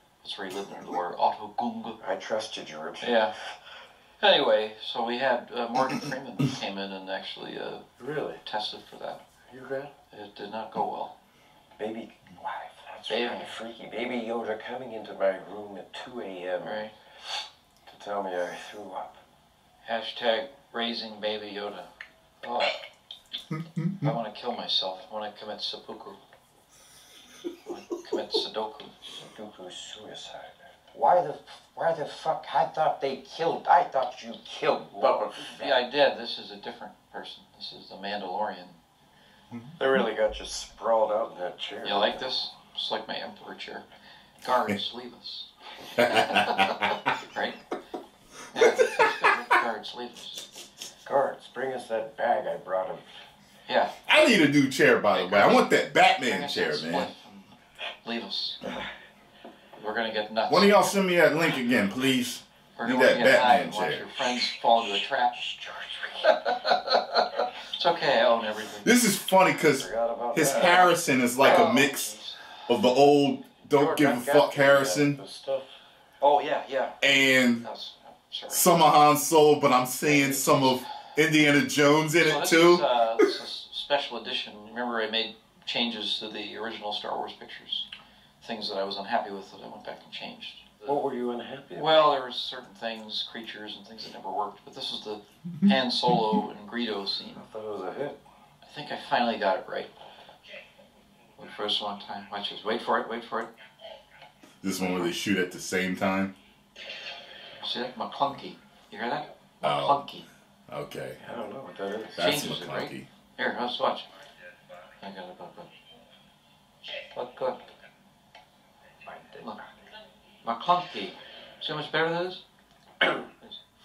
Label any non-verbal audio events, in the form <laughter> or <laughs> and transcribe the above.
That's where he lived under the word Otoh Gunga. I trust you, George. Yeah. Anyway, so we had uh, Morgan <coughs> Freeman came in and actually uh, Really? tested for that. You read? It did not go well. Baby, wife. That's Baby. kind of freaky. Baby Yoda coming into my room at 2 a.m. Right. to tell me I threw up. Hashtag raising baby Yoda. Oh. I want to kill myself. I want to commit seppuku. I want to commit Sudoku. Sudoku suicide. Why the why the fuck? I thought they killed. I thought you killed Bubba. Yeah, I did. This is a different person. This is the Mandalorian. Mm-hmm. They really got you sprawled out in that chair. You like this? It's like my emperor chair. Guards, leave us. <laughs> right? <laughs> Yeah. Guards, leave us. Guards, bring us that bag I brought him. Yeah. I need a new chair, by the way. I want that Batman chair, man. Leave us. <laughs> We're gonna get nuts. One of y'all send me that link again, please. We're need gonna that get high Batman and watch your friends fall into a trap. <laughs> it's okay, I own everything. This is funny because his that. Harrison is like a Oh, mix of the old Don't George, Give a I've got Fuck Harrison Oh yeah, yeah. and That's, sorry. some of Han Solo, but I'm seeing some of Indiana Jones in so it this too. Is, uh, this is special edition. Remember, I made changes to the original Star Wars pictures, things that I was unhappy with that I went back and changed. What were you unhappy about? Well, there were certain things, creatures, and things that never worked. But this was the Han Solo <laughs> and Greedo scene. I thought it was a hit. I think I finally got it right. Wait for us a long time. Watch this. Wait for it. Wait for it. This one where they shoot at the same time. See that? Maclunkey. You hear that? Oh. Maclunkey. Okay, I don't know what that is. that's Changes it, right? Here, let's watch. I got it. Look, look. Look, look. Look. Maclunkey. See how much better that is? <coughs>